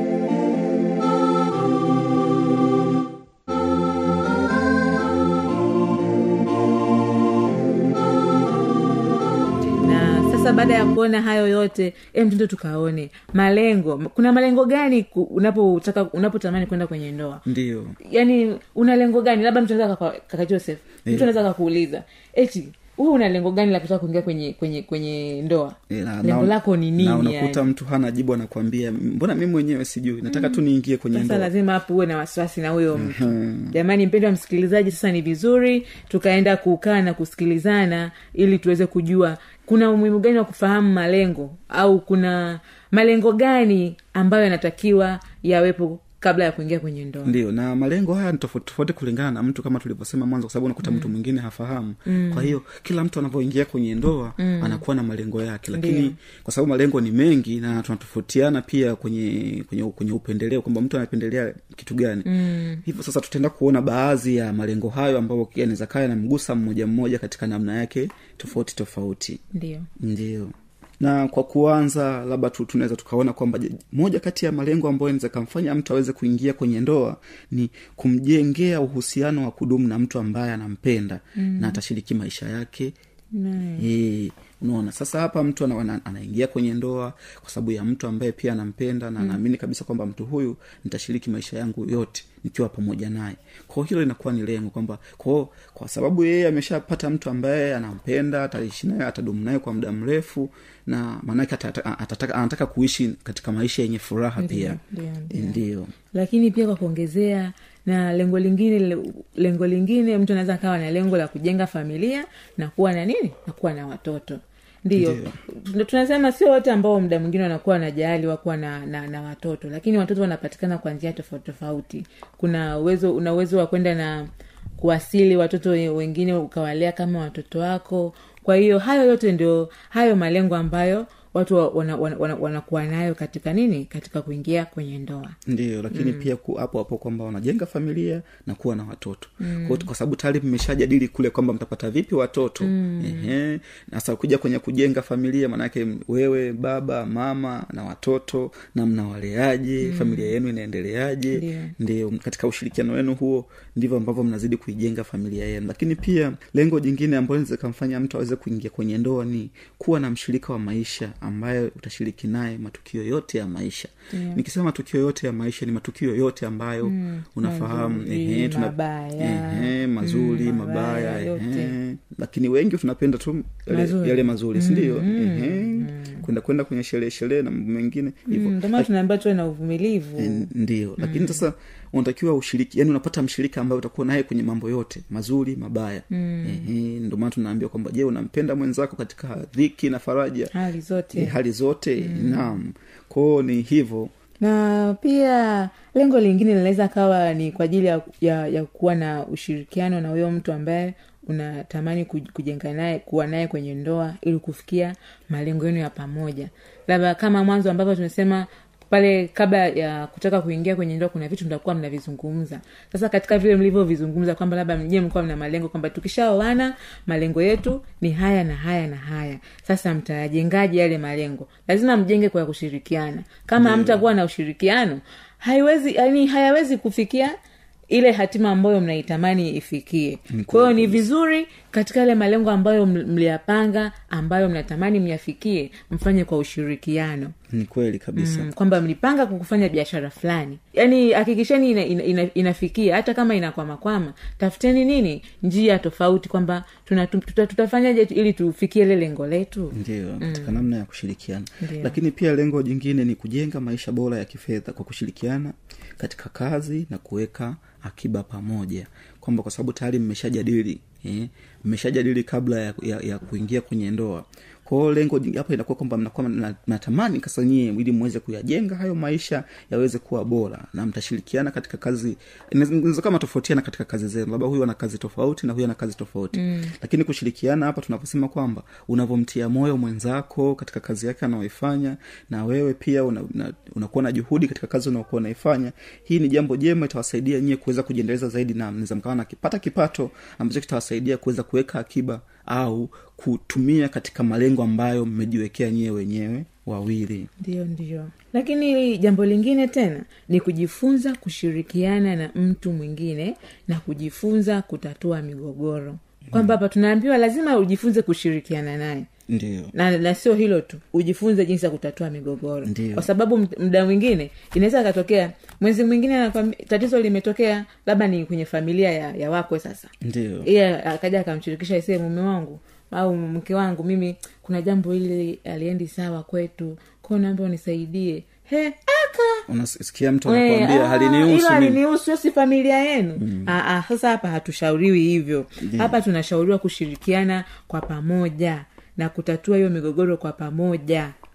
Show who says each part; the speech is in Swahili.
Speaker 1: Sasa baada ya kuona hayo yote em tundo tukaone. Malengo. Kuna malengo gani ku- unapotaka unapotamani kwenda kwenye ndoa?
Speaker 2: Ndio.
Speaker 1: Yaani una lengo gani? Labda mtu anaweza kaka, joseph. Mtu anaweza kakuuliza eti wewe una lengo gani la kutaka kuingia kwenye kwenye kwenye ndoa?
Speaker 2: Na-
Speaker 1: lengo
Speaker 2: na-
Speaker 1: lako ni nini
Speaker 2: na unakuta
Speaker 1: yani?
Speaker 2: mtu hana jibu anakwambia mbona mi mwenyewe sijui? Nataka tu niingie kwenye
Speaker 1: sasa lazima hapo uwe na wasiwasi na huyo mtu. Jamani mpendo wa msikilizaji sasa ni vizuri tukaenda kukaa na kusikilizana ili tuweze kujua kuna umuhimu gani wa kufahamu malengo au kuna malengo gani ambayo yanatakiwa yawepo kabla ya kuingia kwenye ndoa?
Speaker 2: Ndio na malengo haya ni tofauti tofauti kulingana na mtu kama tulivyosema mwanzo kwa sababu unakuta mtu mwingine hafahamu. Kwa hiyo kila mtu anavyoingia kwenye ndoa anakuwa na malengo yake. Lakini
Speaker 1: Ndiyo.
Speaker 2: kwa sababu malengo ni mengi na tunatofautiana pia kwenye kwenye, kwenye upendeleo kwamba mtu anapendelea kitu gani. Hivyo sasa tutaenda kuona baadhi ya malengo hayo ambayo yanaweza kaa yanamgusa mmoja mmoja katika namna yake tofauti tofauti.
Speaker 1: Ndio.
Speaker 2: Ndio na kwa kuanza labda tu tunaweza tukaona kwamba moja kati ya malengo ambayo inaweza kamfanya mtu aweze kuingia kwenye ndoa ni kumjengea uhusiano wa kudumu na mtu ambaye anampenda mm. na atashiriki maisha yake
Speaker 1: Nice.
Speaker 2: e, unaona sasa hapa mtu ana, ana, anaingia kwenye ndoa kwa sababu ya mtu ambaye pia anampenda na anaamini kabisa kwamba mtu huyu nitashiriki maisha yangu yote nikiwa pamoja naye. Kwao hilo linakuwa ni lengo kwamba kwao kwa sababu yeye ameshapata mtu ambaye anampenda ataishi naye atadumu naye kwa muda mrefu na maanake atataka- anataka kuishi katika maisha yenye furaha pia.
Speaker 1: ndio. ndio. Lakini pia kwa kuongezea na lengo lingine lengo lingine mtu anaweza akawa na lengo la kujenga familia na kuwa na nini? Na kuwa na watoto. Ndio tunasema sio wote ambao muda mwingine wanakuwa wanajali wakuwa na, na, na watoto lakini watoto wanapatikana kwa njia tofauti tofauti. Kuna uwezo una uwezo wa kwenda na kuwasili watoto wengine ukawalea kama watoto wako. Kwa hiyo hayo yote ndio hayo malengo ambayo watu wanakuwa wana- wana- wana- nayo katika nini katika kuingia kwenye ndoa
Speaker 2: ndio lakini mm. pia hapo hapo kwamba wanajenga familia na kuwa na watoto mm. kwa, kwa sababu tayari mmeshajadili kule kwamba mtapata vipi watoto mm. ukija sasa kwenye kujenga familia maanake wewe baba mama na watoto na mnawaleaje mm. familia yenu inaendeleaje
Speaker 1: ndio
Speaker 2: katika ushirikiano wenu huo ndivyo ambavyo mnazidi kuijenga familia yenu lakini pia lengo jingine ambayo zikamfanya kamfanya mtu aweze kuingia kwenye ndoa ni kuwa na mshirika wa maisha ambaye utashiriki naye matukio yote ya maisha yeah. nikisema matukio yote ya maisha ni matukio yote ambayo mm, unafahamu
Speaker 1: mazuri,
Speaker 2: ehe, tuna-
Speaker 1: mabaya.
Speaker 2: ehe, mazuri
Speaker 1: Mm,
Speaker 2: mabaya
Speaker 1: mabaya,
Speaker 2: ehe. lakini wengi tunapenda tu yale
Speaker 1: Mazuri.
Speaker 2: mazuri sindio Ehe. Kwenda kwenda kwenye sherehe sherehe na mambo mengine hivyo.
Speaker 1: Mm, ndio maana tunaambiwa tuwe na uvumilivu.
Speaker 2: Ndio. Lakini sasa unatakiwa ushiriki yani unapata mshirika ambaye utakuwa naye kwenye mambo yote mazuri mabaya. Mm. ndio maana tunaambia kwamba je unampenda mwenzako katika dhiki na faraja?
Speaker 1: Hali zote.
Speaker 2: E, hali zote. Naam. Kwao ni hivyo.
Speaker 1: Na pia lengo lingine linaweza kawa ni kwa ajili ya, ya, ya kuwa na ushirikiano na huyo mtu ambaye unatamani kuj- kujenga naye kuwa naye kwenye ndoa ili kufikia malengo yenu ya pamoja. Labda kama mwanzo ambavyo tumesema pale kabla ya kutaka kuingia kwenye ndoa kuna vitu mtakuwa mnavizungumza. Sasa katika vile mlivyovizungumza kwamba labda mjie mlikuwa mna malengo kwamba tukishaoana malengo yetu ni haya na haya na haya. Sasa mtayajengaje yale malengo? Lazima mjenge kwa kushirikiana. Kama hamtakuwa na ushirikiano haiwezi yani hayawezi kufikia ile hatima ambayo mnaitamani ifikie. Kwa hiyo ni vizuri katika yale malengo ambayo mliyapanga ambayo mnatamani myafikie mfanye kwa ushirikiano.
Speaker 2: Ni kweli kabisa.
Speaker 1: Mm, kwamba mlipanga kufanya biashara fulani. Yaani hakikisheni ina, ina, ina, inafikia. Hata kama inakwamakwama tafuteni nini? Njia tofauti kwamba tuta, tutafanyaje ili tufikie ile lengo letu?
Speaker 2: Ndio katika namna ya kushirikiana.
Speaker 1: Ndiyo.
Speaker 2: lakini pia lengo jingine ni kujenga maisha bora ya kifedha kwa kushirikiana katika kazi na kuweka akiba pamoja. Kwamba kwa sababu tayari mmeshajadili eh, mmeshajadili kabla ya, ya, ya kuingia kwenye ndoa kwao lengo hapo inakuwa kwamba mnakuwa mnatamani sasa nyie ili mweze kuyajenga hayo maisha yaweze kuwa bora na mtashirikiana katika kazi inaweza kama tofautiana katika kazi zenu labda huyu ana kazi tofauti na huyu ana kazi tofauti mm. lakini kushirikiana hapa tunaposema kwamba unavyomtia moyo mwenzako katika kazi yake anaoifanya na wewe pia una, una, unakuwa na juhudi katika kazi unaokuwa unaifanya hii ni jambo jema itawasaidia nyie kuweza kujiendeleza zaidi na mnaweza mkawa nakipata kipato ambacho kitawasaidia kuweza kuweka akiba au kutumia katika malengo ambayo mmejiwekea nyie wenyewe wawili.
Speaker 1: Ndio ndio. Lakini jambo lingine tena ni kujifunza kushirikiana na mtu mwingine na kujifunza kutatua migogoro. Kwamba hapa tunaambiwa lazima ujifunze kushirikiana naye
Speaker 2: ndio.
Speaker 1: Na, na sio hilo tu ujifunze jinsi ya kutatua migogoro.
Speaker 2: Ndiyo.
Speaker 1: kwa sababu mda mwingine inaweza akatokea mwezi mwingine tatizo limetokea labda ni kwenye familia ya, ya wakwe sasa.
Speaker 2: Ndio.
Speaker 1: Iye akaja akamshirikisha isee mume wangu au mke wangu mimi kuna jambo hili aliendi sawa kwetu kwao naomba unisaidie. He aka!
Speaker 2: Unasikia mtu
Speaker 1: We,
Speaker 2: anakuambia
Speaker 1: ah,
Speaker 2: halinihusu
Speaker 1: halinihusu si familia yenu. Mm. Aa, sasa hapa hatushauriwi hivyo. Hapa tunashauriwa kushirikiana kwa pamoja na kutatua hiyo migogoro kwa pamoja